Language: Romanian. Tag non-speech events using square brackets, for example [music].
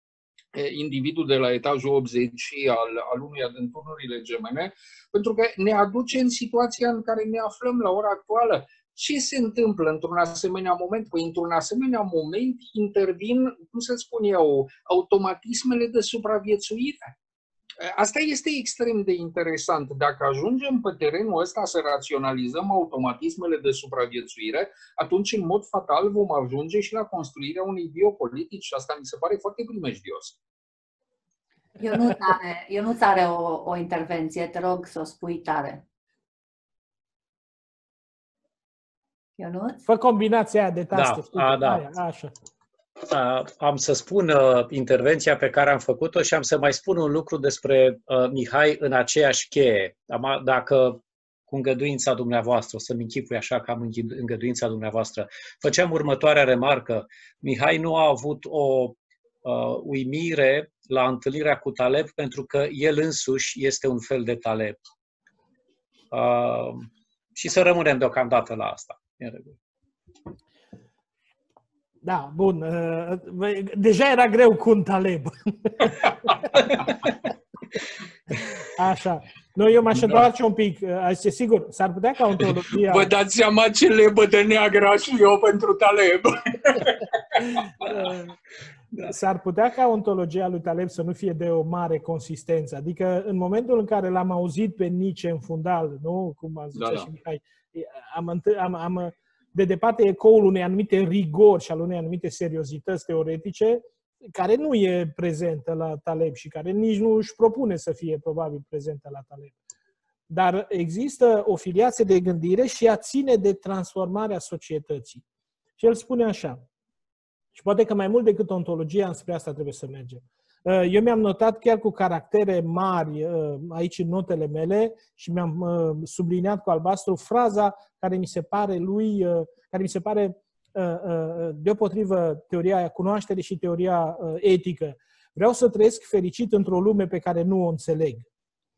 individul de la etajul 80 și al, al unuia din turnurile gemene, pentru că ne aduce în situația în care ne aflăm la ora actuală. Ce se întâmplă într-un asemenea moment? Păi într-un asemenea moment intervin, cum să spun eu, automatismele de supraviețuire. Asta este extrem de interesant. Dacă ajungem pe terenul ăsta să raționalizăm automatismele de supraviețuire, atunci în mod fatal vom ajunge și la construirea unei biopolitici și asta mi se pare foarte primejdios. Eu nu are, eu nu are o, o intervenție, te rog să o spui tare. Ionuț? Fă combinația aia de taste. Da, a, da. Aia, așa am să spun uh, intervenția pe care am făcut-o și am să mai spun un lucru despre uh, Mihai în aceeași cheie. Dacă cu îngăduința dumneavoastră, o să-mi închipui așa că am îngăduința dumneavoastră, făceam următoarea remarcă. Mihai nu a avut o uh, uimire la întâlnirea cu Taleb pentru că el însuși este un fel de Taleb. Uh, și să rămânem deocamdată la asta. Da, bun. Uh, deja era greu cu un Taleb. [laughs] Așa. Nu, eu m-aș da. întoarce un pic. Uh, Aș sigur, s-ar putea ca ontologia... Vă dați seama ce lebă de neagră și eu pentru Taleb. [laughs] Uh, s-ar putea ca ontologia lui Taleb să nu fie de o mare consistență. Adică în momentul în care l-am auzit pe Nietzsche în fundal, nu? Cum a zis da, da. și Mihai, am, am, am, de departe ecoul unei anumite rigori și al unei anumite seriozități teoretice, care nu e prezentă la Taleb și care nici nu își propune să fie probabil prezentă la Taleb. Dar există o filiație de gândire și a ține de transformarea societății. Și el spune așa, și poate că mai mult decât ontologia, înspre asta trebuie să mergem. Uh, eu mi-am notat chiar cu caractere mari uh, aici în notele mele și mi-am uh, subliniat cu albastru fraza care mi se pare lui, care mi se pare deopotrivă teoria cunoașterii și teoria etică. Vreau să trăiesc fericit într-o lume pe care nu o înțeleg.